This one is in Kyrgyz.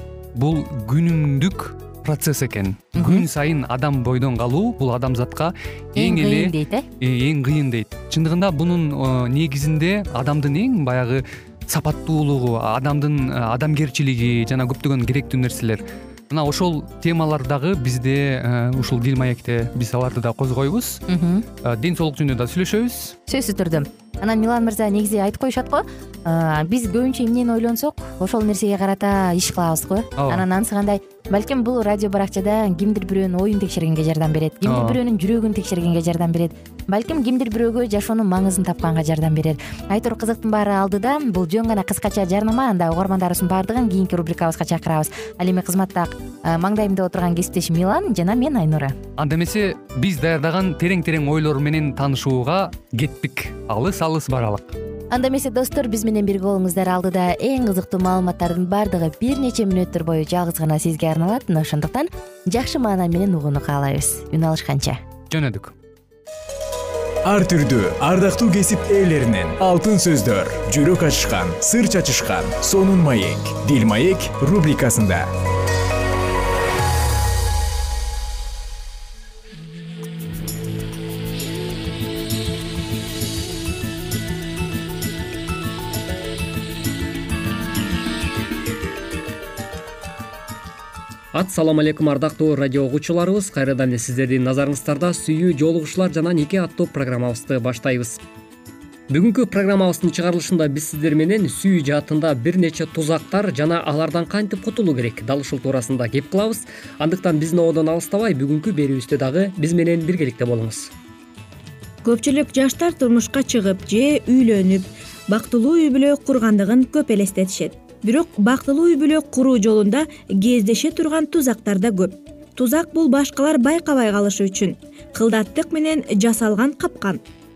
бул күнүмдүк процесс экен. Күн сайын адам бойдон калуу бул адамзатка эң эле кыйын дейт э? э эң кыйын дейт. Чындыгында бунун э, негизинде адамдын эң баягы сапаттуулугу адамдын э, адамгерчилиги жана көптөгөн керектүү нерселер. Мына ошол темалар дагы бизде ушул дил маекте биз аларды да козгойбуз. Ден соолук жөнүндө да сүйлөшөбүз сөзсүз түрдө анан милан мырза негизи айтып коюшат го. Биз көбүнчө эмнени ойлонсок ошол нерсеге карата иш кылабыз го. Ооба. Анан анысы кандай? Балким бул радио баракчада кимдир бирөөнүн оюн текшергенге жардам берет кимдир бирөөнүн жүрөгүн текшергенге жардам берет. Балким кимдир бирөөгө жашоонун маңызын тапканга жардам берет айтор кызыктын баары алдыда бул жөн гана кыскача жарнама анда угармандарыбыздын баардыгын кийинки рубрикабызга чакырабыз. Ал эми кызматта маңдайымда отурган кесиптешим милан жана мен айнура. Анда эмесе биз даярдаган терең терең ойлор менен таанышууга кеттик. Алыс алыс баралык. Анда эмесе достор биз менен бирге болуңуздар. Алдыда эң кызыктуу маалыматтардын баардыгы бир нече мүнөттөр бою жалгыз гана сизге арналат мына ошондуктан жакшы маанай менен угууну каалайбыз. Үн алышканча. Жөнөдүк. Ар түрдүү ардактуу кесип ээлеринен алтын сөздөр жүрөк ачышкан сыр чачышкан сонун маек. Дил маек рубрикасында ассалому алейкум ардактуу радио угуучуларыбыз. Кайрадан эле сиздердин назарыңыздарда сүйүү жолугушуулар жана нике аттуу программабызды баштайбыз. Бүгүнкү программабыздын чыгарылышында биз сиздер менен сүйүү жаатында бир нече тузактар жана алардан кантип кутулуу керек? Дал ушул туурасында кеп кылабыз андыктан биздин ободон алыстабай бүгүнкү берүүбүздө дагы биз менен биргеликте болуңуз. Көпчүлүк жаштар турмушка чыгып же үйлөнүп бактылуу үй бүлө кургандыгын көп элестетишет бирок бактылуу үй бүлө куруу жолунда кездеше турган тузактар да көп. Тузак бул башкалар байкабай калышы үчүн кылдаттык менен жасалган капкан.